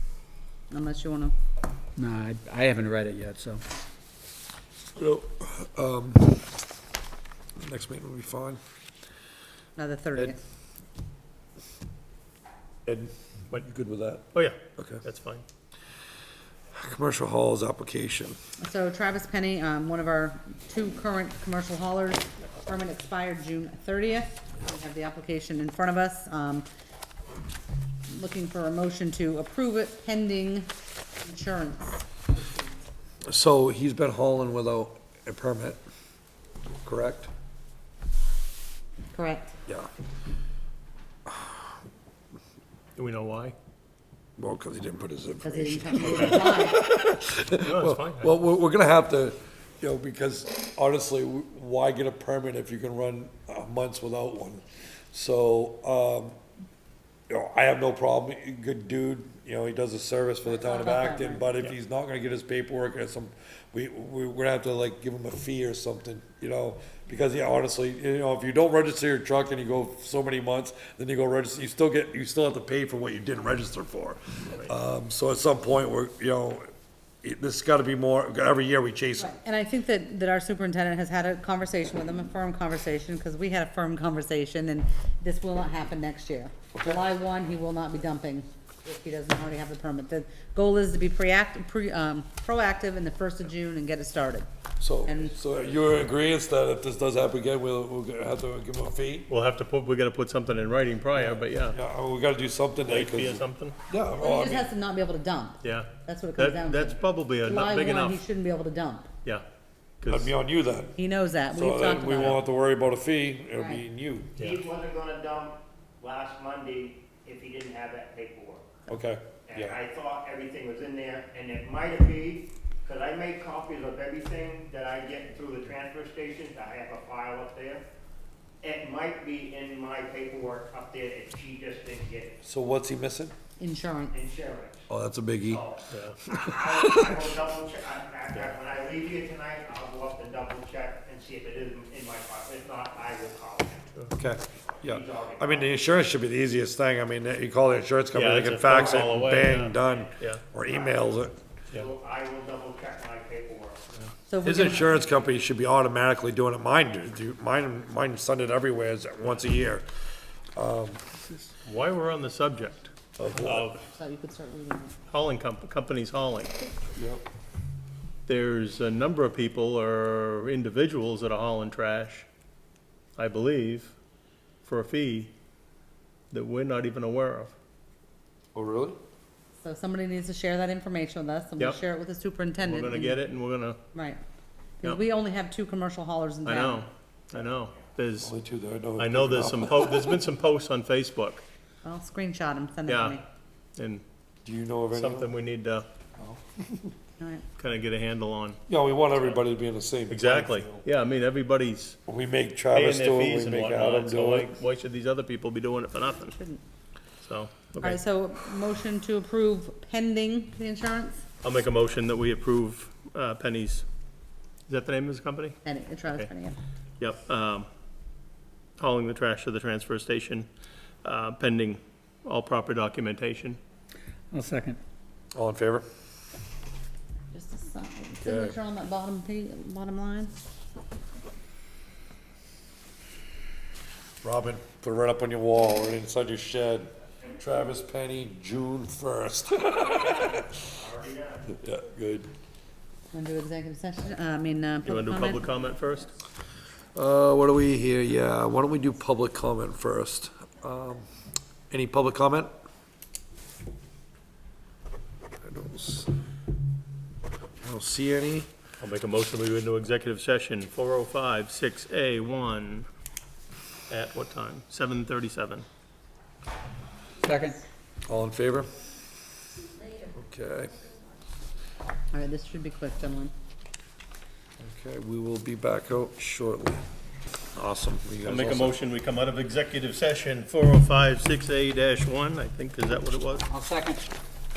Unless you wanna, No, I, I haven't read it yet, so. So, um, next meeting will be fine. another thirtieth. Ed, But you good with that? oh yeah, Okay. that's fine. Commercial halls application. So Travis Penny, um, one of our two current commercial haulers, permit expired June thirtieth. We have the application in front of us. Um, looking for a motion to approve it pending insurance. So he's been hauling without a permit, correct? Correct. Yeah, Do we know why? well, because he didn't put his Because he information. didn't come to apply. No, it's fine. Well, we're, we're gonna have to, you know, because honestly, w- why get a permit if you can run uh, months without one? So, um, you know, I have no problem, good dude, you know, he does a service for the town of Acton, but if he's not gonna get his paperwork or some, we, we, we're gonna have to like give him a fee or something, you know? Because, yeah, honestly, you know, if you don't register your truck and you go so many months, then you go register, you still get, you still have to pay for what you didn't register for. Um, so at some point, we're, you know, it, this has gotta be more, every year we chase it. And I think that, that our superintendent has had a conversation with him, a firm conversation, because we had a firm conversation, and this will not happen next year. July one, he will not be dumping if he doesn't already have the permit. The goal is to be preact, pre, um, proactive in the first of June and get it started. Oh, So, And- so you're in agreeance that if this does happen again, we'll, we'll have to give him a fee? We'll have to put, we gotta put something in writing prior, but yeah. Yeah, we gotta do something. Late fee or something, Yeah, He well, I just mean- has to not be able to dump. yeah. That's what it comes down That, to. that's probably a not July big one, he enough, shouldn't be able to dump. yeah. That'd Cause, be on you then. He knows that. We've So talked then we won't about have it. to worry about a fee, it'll be Right. in you. He wasn't gonna dump last Monday if he didn't have that paperwork. Okay, And yeah. I thought everything was in there, and it might have been, cause I make copies of everything that I get through the transfer stations, I have a file up there. It might be in my paperwork up there if she just didn't get it, So what's he missing? Insurance. insurance. Oh, that's a biggie. So, I I will double check, I- I- I- when I leave here tonight, I'll go up and double check and see if it is in my file, if not, I will call him. Okay, yeah. I mean, the insurance should be the easiest thing. I mean, you call the insurance company, Yeah, they it's can a phone fax it, call away, yeah. bang, done. Yeah. Or emails it. So I will double check my paperwork. So if we His can- insurance company should be automatically doing it. Mine, do- do- mine, mine send it everywhere is once a year. why we're on the subject Uh, of So you could start reading it. hauling comp, companies hauling. There's a number of people or individuals that are hauling trash, I believe, for a fee that we're not even aware of. Oh, really? So somebody needs to share that information with us, and we'll Yep. share it with the We're superintendent. gonna and- get it and we're gonna, Right. 'Cause Yep. we only have two commercial haulers in I town. know, I know. There's, Only two that I know. I know there's some, po- there's been some posts on Facebook, I'll screenshot them, send them to yeah. me. And Do you know of anyone? something we need to All right. kind of get a handle on. Yeah, we want everybody to be in the same. playing Exactly, field. yeah, I mean, everybody's We make paying Travis their do fees it, we and make Adam whatnot, so do why, it. why should these other people be doing it for nothing? Shouldn't. So, All okay. right, so motion to approve pending the insurance, I'll make a motion that we approve uh, Penny's, is that the name of the company? and it- Travis Okay. Penny, yeah. Yep, um, hauling the trash to the transfer station, uh, pending all proper documentation. I'll second. All in favor? Just a sign- signature on that bottom pa, bottom line. Robin, put it right up on your wall, right inside your shed. Travis Penny, June first. Yeah, good. Want to do executive session, uh, I mean, uh, You public want to do public comment? comment first? Uh, what do we here? Yeah, why don't we do public comment first? Um, any public comment? I don't, s- I don't see any. I'll make a motion, we go into executive session, four oh five, six A, one, at what time? Seven thirty-seven. Second. All in favor? Okay, All right, this should be quick, gentlemen. okay, we will be back out shortly. Awesome. You guys I'll make a all set? motion, we come out of executive session, four oh five, six A dash one, I think, is that what it was? I'll second.